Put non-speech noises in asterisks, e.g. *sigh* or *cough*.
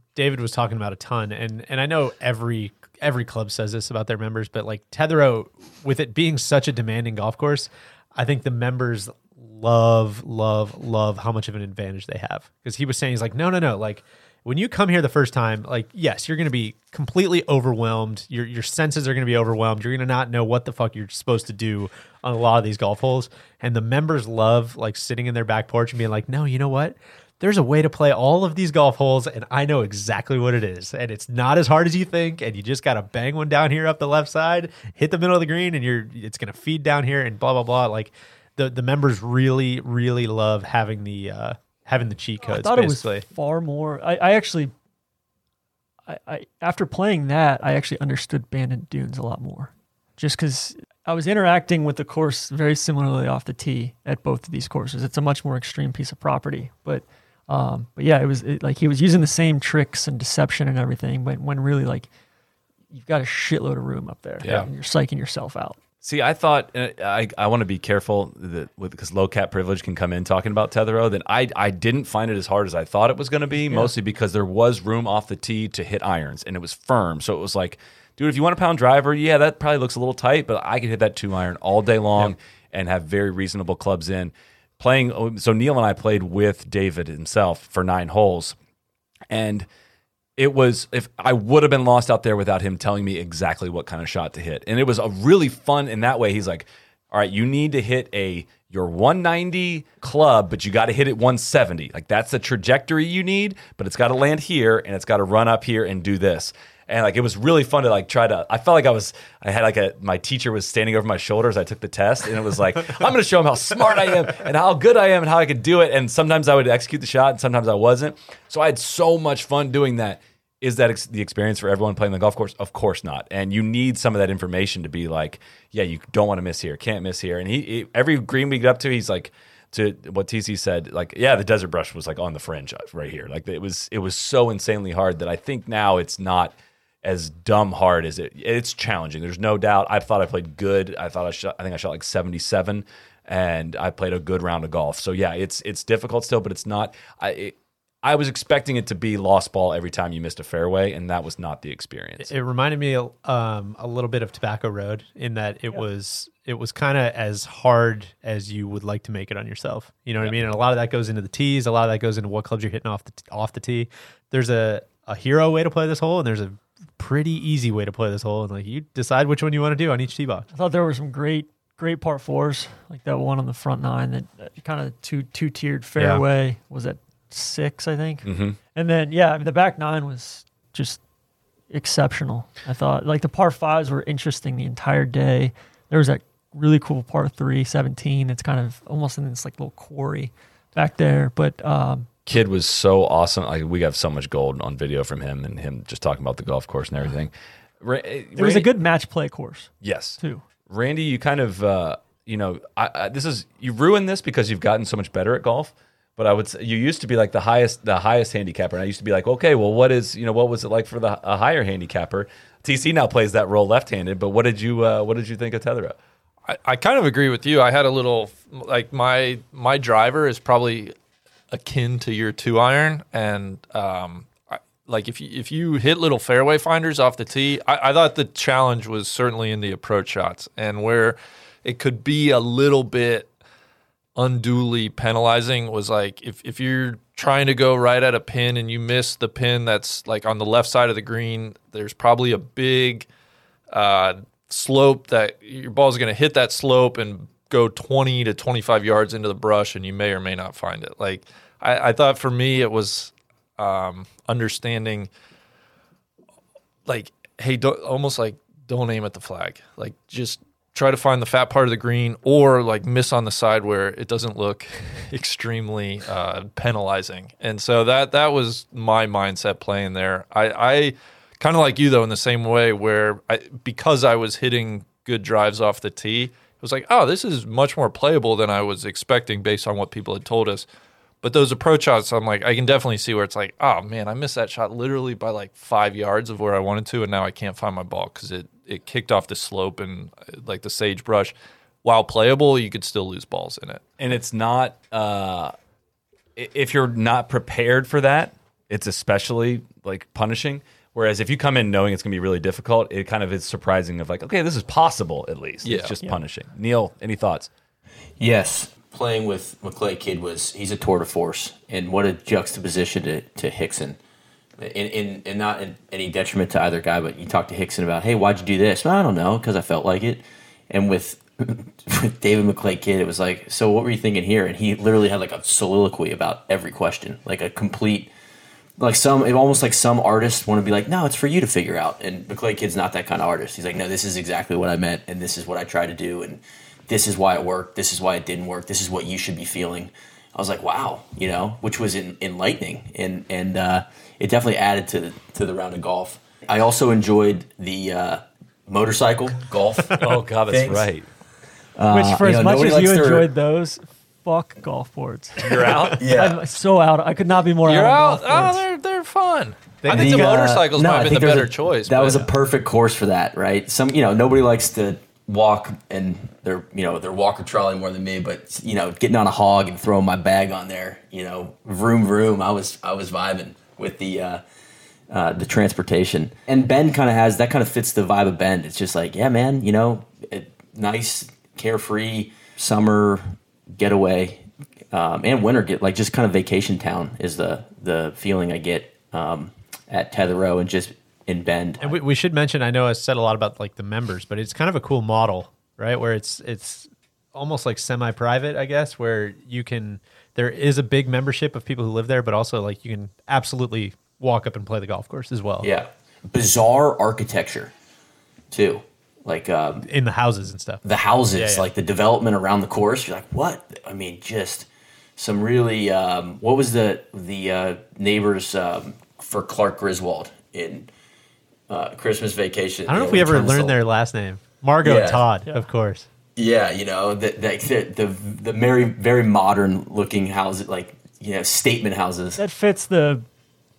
David was talking about a ton, and and I know every every club says this about their members, but like Tetherow, with it being such a demanding golf course, I think the members love love love how much of an advantage they have. Because he was saying he's like no no no like when you come here the first time like yes you're going to be completely overwhelmed. Your your senses are going to be overwhelmed. You're going to not know what the fuck you're supposed to do on a lot of these golf holes. And the members love like sitting in their back porch and being like no you know what there's a way to play all of these golf holes and I know exactly what it is. And it's not as hard as you think and you just got to bang one down here up the left side, hit the middle of the green and you're it's going to feed down here and blah blah blah like the the members really really love having the uh having the cheat codes I thought basically. it was far more. I, I actually, I, I after playing that, I actually understood Bandon Dunes a lot more, just because I was interacting with the course very similarly off the tee at both of these courses. It's a much more extreme piece of property, but. Um, but yeah, it was it, like he was using the same tricks and deception and everything, but when really like you've got a shitload of room up there, Yeah. and you're psyching yourself out. See, I thought uh, I I want to be careful that with because low cap privilege can come in talking about Tetherow. Then I I didn't find it as hard as I thought it was going to be, mostly because there was room off the tee to hit irons and it was firm. So it was like, dude, if you want a pound driver, yeah, that probably looks a little tight, but I could hit that two iron all day long and have very reasonable clubs in. Playing oh, so Neil and I played with David himself for nine holes, and it was if I would have been lost out there without him telling me exactly what kind of shot to hit. And it was a really fun in that way. He's like, "All right, you need to hit a your 190 club, but you got to hit it 170. Like that's the trajectory you need, but it's got to land here and it's got to run up here and do this." And like it was really fun to like try to. I felt like I was. I had like a my teacher was standing over my shoulders. I took the test, and it was like *laughs* I'm going to show him how smart I am and how good I am and how I could do it. And sometimes I would execute the shot, and sometimes I wasn't. So I had so much fun doing that. Is that ex- the experience for everyone playing the golf course? Of course not. And you need some of that information to be like, yeah, you don't want to miss here, can't miss here. And he, he every green we get up to, he's like, to what TC said, like, yeah, the desert brush was like on the fringe uh, right here. Like it was, it was so insanely hard that I think now it's not as dumb hard as it. It's challenging. There's no doubt. I thought I played good. I thought I shot. I think I shot like 77 and I played a good round of golf. So yeah, it's it's difficult still, but it's not. I it, I was expecting it to be lost ball every time you missed a fairway, and that was not the experience. It reminded me um, a little bit of Tobacco Road in that it was it was kind of as hard as you would like to make it on yourself. You know what I mean? And a lot of that goes into the tees. A lot of that goes into what clubs you're hitting off the off the tee. There's a a hero way to play this hole, and there's a pretty easy way to play this hole. And like you decide which one you want to do on each tee box. I thought there were some great, great par fours, like that one on the front nine, that, that kind of two two tiered fairway was at six, I think. Mm-hmm. And then yeah, I mean, the back nine was just exceptional. I thought like the par fives were interesting the entire day. There was that really cool par three, 17. It's kind of almost in this like little quarry back there, but um, Kidd was so awesome. Like we got so much gold on video from him and him just talking about the golf course and everything. Ra- it was a good match play course yes. too. Randy, you kind of, uh, you know, I, I, this is you ruined this because you've gotten so much better at golf. But I would say you used to be like the highest, the highest handicapper, and I used to be like, okay, well, what is, you know, what was it like for the a higher handicapper? TC now plays that role left-handed, but what did you, uh, what did you think of Tetherow? I, I kind of agree with you. I had a little like my my driver is probably akin to your two iron, and um, like if you if you hit little fairway finders off the tee, I, I thought the challenge was certainly in the approach shots and where it could be a little bit unduly penalizing was like if if you're trying to go right at a pin and you miss the pin that's like on the left side of the green, there's probably a big uh, slope that your ball's going to hit that slope and go 20 to 25 yards into the brush and you may or may not find it. Like i, I thought for me it was um, understanding like hey almost like don't aim at the flag. Like just try to find the fat part of the green or like miss on the side where it doesn't look *laughs* extremely uh, penalizing. And so that that was my mindset playing there. I i kind of like you though in the same way where I, because I was hitting good drives off the tee, it was like, oh, this is much more playable than I was expecting based on what people had told us. But those approach shots, I'm like, I can definitely see where it's like, oh man, I missed that shot literally by like five yards of where I wanted to, and now I can't find my ball because it it kicked off the slope and uh, like the sagebrush. While playable, you could still lose balls in it. and it's not uh, if you're not prepared for that it's especially like punishing whereas if you come in knowing it's going to be really difficult it kind of is surprising of like okay this is possible at least Yeah. it's just punishing neil any thoughts Yes, playing with McLay Kidd was he's a tour de force, and what a juxtaposition to, to Hixson. In, in and not in any detriment to either guy, but you talk to Hixson about, hey, why'd you do this? Well, I don't know, because I felt like it. And with *laughs* with David McLay Kidd, it was like, so what were you thinking here? And he literally had like a soliloquy about every question, like a complete, like some, it almost like some artists want to be like, no, it's for you to figure out. And McLay Kidd's not that kind of artist. He's like, no, this is exactly what I meant, and this is what I tried to do, and this is why it worked. This is why it didn't work. This is what you should be feeling. I was like, wow, you know, which was en- enlightening, and and uh, it definitely added to the, to the round of golf. I also enjoyed the uh, motorcycle golf. *laughs* oh god that's Things. right Which, for you as know, much as you their- enjoyed those, fuck golf boards. *laughs* you're out *laughs* I'm so out. I could not be more You're out. out. of golf Oh, they're they're fun. I think the, The, uh, motorcycles no, might I have been think the there's better a- choice. That but- was a perfect course for that, right? Some, you know, nobody likes to walk and their, you know, their walker trolley more than me, but you know, getting on a hog and throwing my bag on there, you know, vroom vroom. I was, I was vibing with the, uh, uh, the transportation. And Bend kind of has that kind of fits the vibe of Bend. It's just like, yeah, man, you know, it, nice, carefree summer getaway, um, and winter get like just kind of vacation town is the the feeling I get um, at Tetherow and just in Bend. And we, we should mention. I know I said a lot about like the members, but it's kind of a cool model, right? Where it's it's almost like semi-private, I guess, where you can. There is a big membership of people who live there, but also like you can absolutely walk up and play the golf course as well. Yeah, bizarre architecture too, like um, in the houses and stuff. the houses, Yeah, yeah. like the development around the course. You're like, what? I mean, just some really. Um, what was the the uh, neighbors um, for Clark Griswold in uh, Christmas Vacation? I don't know if we ever Turnstile? learned their last name. Margot Yeah. and Todd, of course. Yeah, you know the the the, the very very modern looking houses, like you know statement houses. that fits the